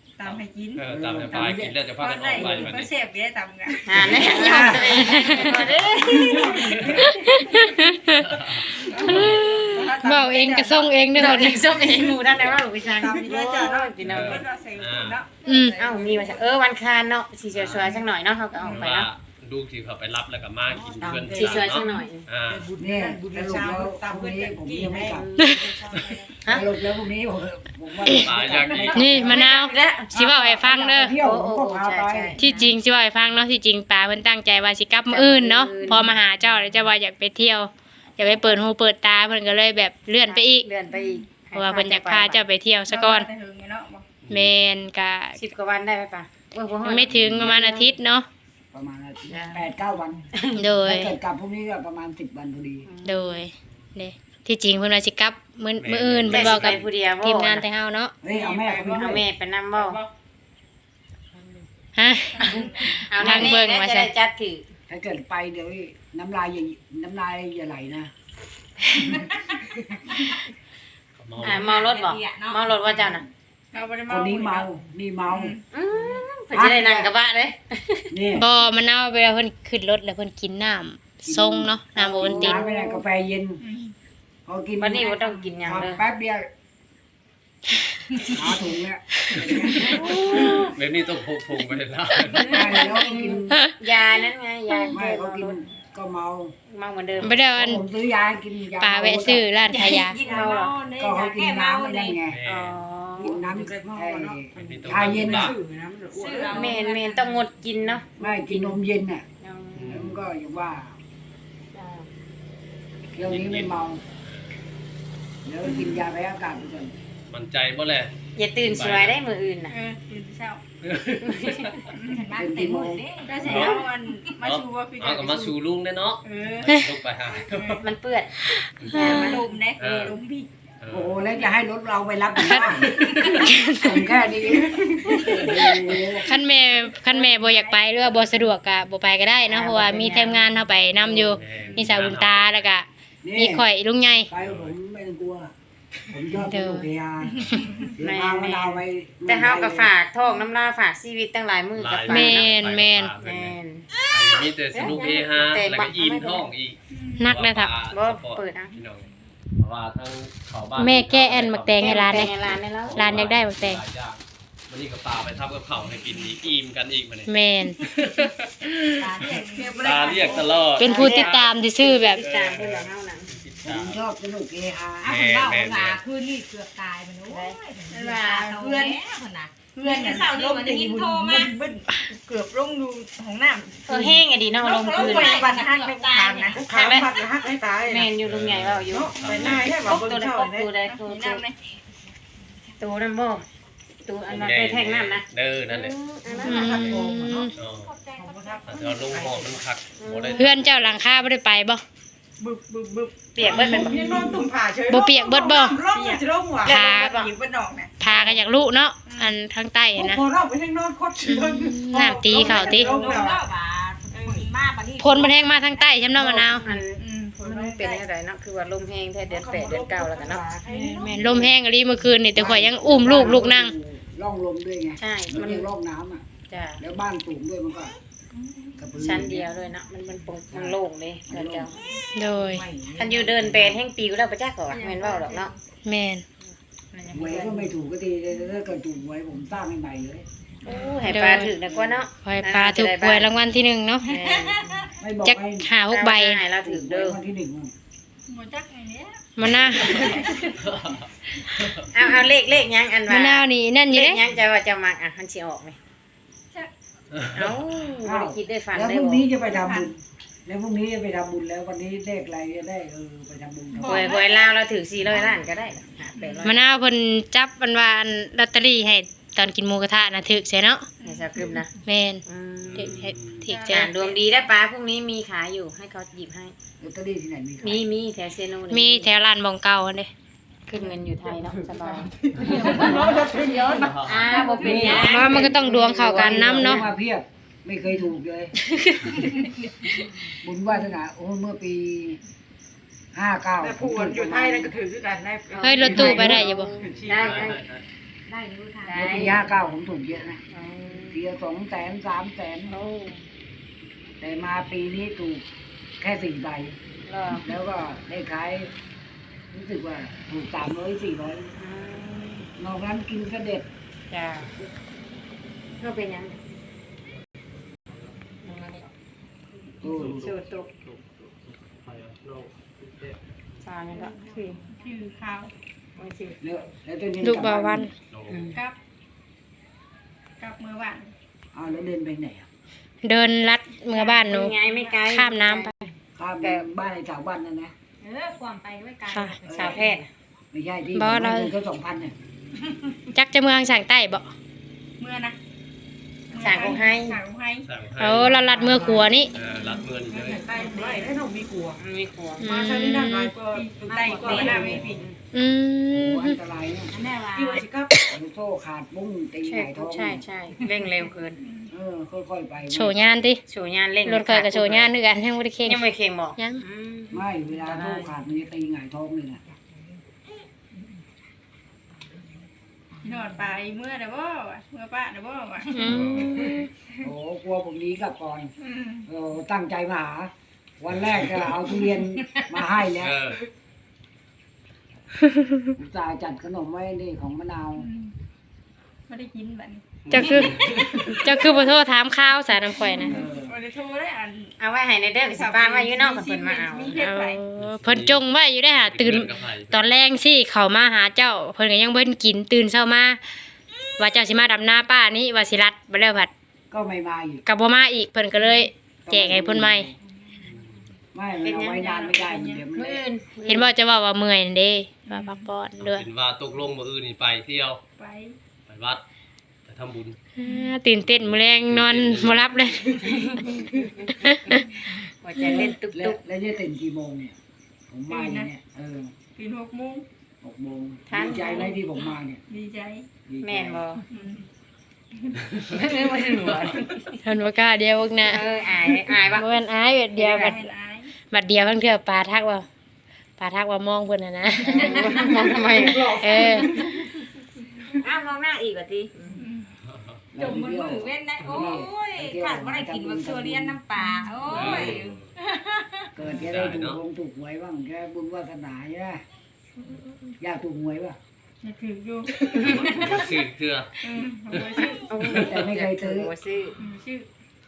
ตามให้กินเออตำให้ปลายกินแล้วจะพพาอกันอได้อกไปแบบก็นี้แซ่บได้ตามกันอ่าเนี่ยยอมตัวเองมาเด้อเว้าเองก็ส่งเองเด้อเราเพิ่นเองส้มเองหมูท่านได้ว่าหลูกพิชางตามที่ว่าจะเนาะกินเนาะเอาก็ใส่คนเนาะอืม เอ้ามีมาเออวันคานเนาะสีสวยๆสักหน่อยเนาะเขาก็เอาไปว่าเนาะ ลูกที่เขาไปรับแล้วก็มากินเพื่อนสีสวยสักหน่อย อ่าเนี่ยบุญสรุปเช้าแล้วพตามรุ่งเพื่อนนี้กันผมกี่ยังไม่ให้กลับฮะ สรุปแล้วพรุ่งนี้ผมผมว่าปลาอยากอีก นี่มะนาวแล้วสิเว้าให้ฟังเด้อเที่ยวผมก็พาไปใช่ที่จริงสิเว้าให้ฟังเนาะที่จริงปาเพิ่นตั้งใจว่าสิกลับมื้ออื่นเนาะพอมาหาเจ้าแล้วเจ้าว่าอยากไปเที่ยวอยากไปเปิดหูเปิดตาเพิ่นก็เลยแบบเลื่อนไปอีกเลื่อนไปอีกเพราะว่าเพิ่นอยากพาเจ้าไปเที่ยวซะก่อนแต่ถึงเนาะบ่แม่นก็สิบกว่าวันได้ไหมป่ะโอ้ยบ่ฮอด ไม่ถึงประมาณอาทิตย์เนาะ ประมาณอาทิตย์แปดเก้าวันโดย ถ้าเกิดกลับพรุ่งนี้ก็ประมาณสิบวันพอดีโดยเด้ที่จริงเพิ่นว่าสิกลับมื้อมื้ออื่นเพิ่นบอกกับแต่สิไปผู้เดียวบ่ทีมงานแต่เฮาเนาะเฮ้ยเอาแม่เขาไปด้เอาวยแม่ไปนำบ่ฮะเอาทางเบิ่งแน่ว่าจะใช่ได้จัดถือถ้าเกิดไปเดี๋ยวน้ำลายอย่าน้ำลายอย่าไหลนะเมาอ่าเมารถบ่เมารถว่าเจ้าน่ะ เราบ่ได้คเมานนี้เมา นี่เมา อืมเพิ่นจะได้นั่งกระบะเด้นี่บ่มันเอาเวลาเพิ่นขึ้นรถแล้วเพิ่นกินน้ำทรงเนาะน้ำโอวัลตินน้ำไม่ได้กาแฟเย็นพอกินวันนี้บ่ต้องกินหยังพอเด้อแป๊บเดียวหาถุงเนี่ยแบบนี้ต้องพกพุงไปแล้วไม่แล้วกินยานั่นไงยาไม่เขากินก็เมาเมาเหมือนเดิมบ่ได้อันผมซื้อยากินยาปลาแวะซื้อร้านขายยากินเมาเนี่ยก็เขากินแก้เมาน้ำไม่ได้เนี่ยไง อ๋อ กินน้ำเกิดเมาไอ้เนาะชาเย็นน่ะสื่อนะมันอ้วนแม่นแม่นต้องงดกินเนาะไม่กินนมเย็นน่ะอ๋อแล้วมันก็อย่างว่าเรื่องนี้ไม่เมาเดี๋ยวกินยาแพ้อากาศไปก่อนมันใจบ่แหละอย่าตื่นสวยได้มื้ออื่นน่ะเออตื่นเช้าเป็นกี่โมงก็ใช่เอาอันมาชูว่าคือเอาก็มาชูลุงได้เนาะเออลุกไปหามันเปื้อนมาลุมเด้เออลุมพี่เอ โอ้อโหแล้วจะให้รถเราไปรับถึงบ้านผมแค่นี้โอ้โหคันแม่คันแม่บ่อยากไปหรือว่าบ่สะดวกก็บ่ไปก็ได้เนาะเพราะว่ามีทีมงานเฮาไปนํอยู่ มีสาวบุญตาแล้วก็มีข่อยลุงใหญ่ไปผมไม่ต้องกลัวผมชอบสนุกเฮฮาเดี๋ยวแม่พามาดาวไปแต่เฮาก็ฝากท้องน้ำลาฝากชีวิตตั้งหลายมื้อกับแม่ป้าเนาะนแม่นแม่นไปมีแต่สนุกเฮฮาแล้วก็อิ่มท้องอีกนักเลยครับบ่เปิดนะพี่น้อง เพราะว่าทั้งเขาบ้านแม่แก้แอนหมักแตงให้ร้านแกเด้งให้ร้านได้แล้วร้านอยากได้หมักแตง หลายอย่างวันนี้ก็ปลาไปทับกับเขาวให้กินอีกอิ่มกันอีกมาเนี่ยแม่นตาเรียกตลอดเป็นผู้ติดตามซื่อๆแบบ ติดตามเพิ่นว่าเฮานั่นติดผตามมชอบสนุกเฮฮาแม่แม่แม่คืนนี่เกือบตายมันโอ้ยว่าเพื่เพื่ออนนคนน่ะ เพื่อนเสาร์นี้มันจะยินโทรมาเกือบลงดูของน้ำเออแห้งอะดีเนาะลงคืนไปวันหักไปทานนะขาพัดแล้วหักให้ตายแม่นอยู่ลุงใหญ่เว่าอยู่เนาะไปหน้าแค่ว่าปกเบิ่งตัวใดเท่าปกได้ตัวใดตัวน้ำเลยตัวนั้นบ่ตัวอันนั้นไปแทงน้ำนะเด้อนั่นแหละอันนั้นอืน่ะครับมอ๋อถ้าลงหมอกมันคักบ่ได้เพื่อนเจ้าหลังคาบ่ได้ไปบ่ บึบบึบบึบเปียกเบิดเป็นบ่ ยังนอนตุ่มผ่าเฉยบ่เปียกเบิดบ่ร้องจะร้องหัวขาอยู่บนนอกเนี่ยผพาก็อยากรู้เนาะอันทางใต้อะนะ พอเราไปทางโนอนคดอืมน้ำตีเขาติลงแล้วว่าคนมาบัดนี้พลมันแห้งมาทางใต้ใช่ไหมมะนาวอันอืมฝนมันมันเป็นอะไรเนาะคือว่าลมแห้งแท้เดือนแปดเดือนเก้าแล้วกันเนาะแม่นลมแห้งอะไรเมื่อคืนนี่แต่ข่อยยังอุ้มลูกลูกนั่งร่องลมด้วยไงใช่ มัมันนเรียกร่องน้ำอะ จ้ะแล้วบ้านสูงด้วยมันก็ก ระพือชั้นเดียวด้วยเนาะมันมันปงมันโล่งเลยเดือนเจ้าโดยท่านอยู่เดินเป็นแห้งปิวแล้วประจักษ์ก่อนแม่นเว่าหรอกเนาะแม่นมันยังหวยก็ไม่ถูกก็ดีเลยถ้าเกิดถูกหวยผมสร้างให้ใหม่เลย โอ้ให้ปลาถึกนะกว่าเนาะข่อยปลาถูกหวยรางวัลที่หนึ่งเนาะแม่ไม่บอกจักให้หาหกใบให้เราถึกเดิเด้อวันที่หนึ่งหมดจักไอ้เนี้ยมะนาวเอาเอาเลขเลขยังอันว่ามะนาวนี่นั่นอยู่เลเด้ขยังจะว่าจะมักอะมันสิออกไหม เอ้าบ่ได้คิดได้ฝันแล้วได้พรุ่งบ่นี้จะไปทำบุญแล้วพรุ่งนี้จะไปทำบุญแล้ววันนี้เลขอะไรจะได้เออไปทำบุญหวยหวยลาวเราถือ400ล้านก็ได้หาแปดร้อยมะนาวเพิ่นจับวันวาอันลอตเตอรี่ให้ตอนกินหมูกระทะน่ะถึกใช่เนาะให้สักกึมนะแม่นอืมถึกให้ถึกจาจ้ะนดวงดีได้ปลาพรุ่งนี้มีขายอยู่ให้เขาหยิบให้ ลอตเตอรี่ที่ไหนมีขายมีมีแถวเซโนนี่มีแถวร้านบองเก่าอันเด้ ขึ้นเงินอยู่ไทยเนาะสบายอ่าอ่าบ่เป็นหยัง ว่ามันก็ต้องดวงเข้ากันน้ำเนาะมาเพียบไม่เคยถูกเลย บุญวาสนาโอ้เมื่อปีห้าเก้าแต่ผู้คนอยู่ไทยนั่นก็ถือคือกันได้เฮ้ยรถตู้ไปได้อยู่บ่ ได้ได้ ได้รู้ทางปีห้าเก้าผมถูกเยอะนะปีละสองแสนสามแสนโอ้แต่มาปีนี้ถูกแค่สี่ใบ แล้วก็ได้ขาย รู้สึกว่าถูกสามร้อยสี่ร้อยอืมนอกนั้นกินกระเด็ดจ้าก็เป็นหยังโอ้สูตรตุกซายังก็คือคือข้าวโอ้ยสิแล้วแล้วตัวนี้ลูกบาวันกับกับมือว่านอ้าวแล้วเดินไปไหนอะเดินลัดเมื่อบ้านหนูไงไม่ไกลข้ามน้ำไปข้ามไปบ้านในชาวบ้านนั่นนะ เออความไปไว้ไกลค่ะ สาวแพทย์ ไม่ใช่ที่บ่เรา เงินเขาสองพันเนี่ยจักจะเมืองสั่งใต้บ่ เมื่อนะสางของให้ สางของให้สั่งให้เอาเราลัดเมื่อขัวนี่ เออรับเงินเลยใต้ไร่ให้เรามีกลัวมันมีครัวอืมาชาตินั้นหลายมก็ใต้ก็ไม่น่ามีปีอืโอ้มอันตรายเนี่ยอันแน่ว่าที่ว่าสิครับลูกโซ่ขาดบุ้งตีหใช่งายท้องใช่ใช่เร่งเร็วเกิน เออค่อยๆไปโชว์งานติโชว์งานเร่งรถเคยกับโชว์งานด้วยกันยังบ่ได้เข่งยังไม่เค็งบอกยังอืมไม่เวลาโซ่ขาดมันจะตีหงายท้องเลยนะนอนไปเมื่อเด้อบ่วะเมื่อป้าเด้อบ่วะอืมโอ้กลัวผมหนี้กลับก่อนอืมโอ้ตั้งใจมาหา วันแรกจะเอาทุเรียนมาให้แล้วเอออุตส่าห์จัดขนมไว้นี่ของมะนาวไม่ได้กินบัดนี้เจะคือเจะคือบ่โทรถามข่าวสารน้ำข่อยนะเออบ่ได้โทรได้อันเอาไว้ให้ในเด้อกับสิป้าไว้อยู่นอกกับเพิ่นมาเอาเอาเพิ่นจงไว้อยู่ได้อหาตื่น ตอนแรกสิเขามาหาเจ้า เพิ่นก็ยังเบิ่นกินตื่นเช้ามาว่าเจ้าสิมาดำนาป้านี่ว่าสิรัดบ่แล้วผัดก็ไม่มาอีกกับบ่มาอีกเพิ่นก็เลย แจกให้เพิ่นใหม่ไม่มันเอาไว้นานไม่ได้เดี๋ยวมันเลยเห็นบ่จะว่าว่าเมื่อยนั่นเด้ว่าพักผ่อนด้วยเห็นว่าตกลงมื้ออื่นนี่ไปเที่ยวไปไปวัด ทำบุญอ่าตื่นเต้นมื้อแรงนอนบ่หลับเลยหัวใจเล่นตุแล้วกแล้วจะตื่นกี่โมงเนี่ย ผมมาอย่างเนี่ยเออตื่นหกโมงหกโมงดีใจไหมที่ผมมาเนี่ยดีใจดีใจๆแม่นบ่อืมเออบ่ถึงหัวเพิ่นบ่กล้าเดียวพวกน่ะเอออายอายบ่บ่แม่นอายเวทเดียวบัดเห็นอายบัดเดียวเพิ่นคือปลาทักว่าปลาทักว่ามองเพิ่นน่ะนะมองทำไมเอออ้าวมองหน้าอีกว่าติ จมมือมือเว้นได้โอ้ยขาดว่าได้กินบักโซเลียนน้ำปลาโอ้ยเกิดจะได้ถูกลงถูกหวยบ้างแค่บุญวาสนาใช่ไหมอยากถูกหวยป่ะอย่าถืออยู่ซื้อเทื่ออืมเอาไว้ชื่อแต่ไม่เคยซื้อหัวซื้ออืมชื่อ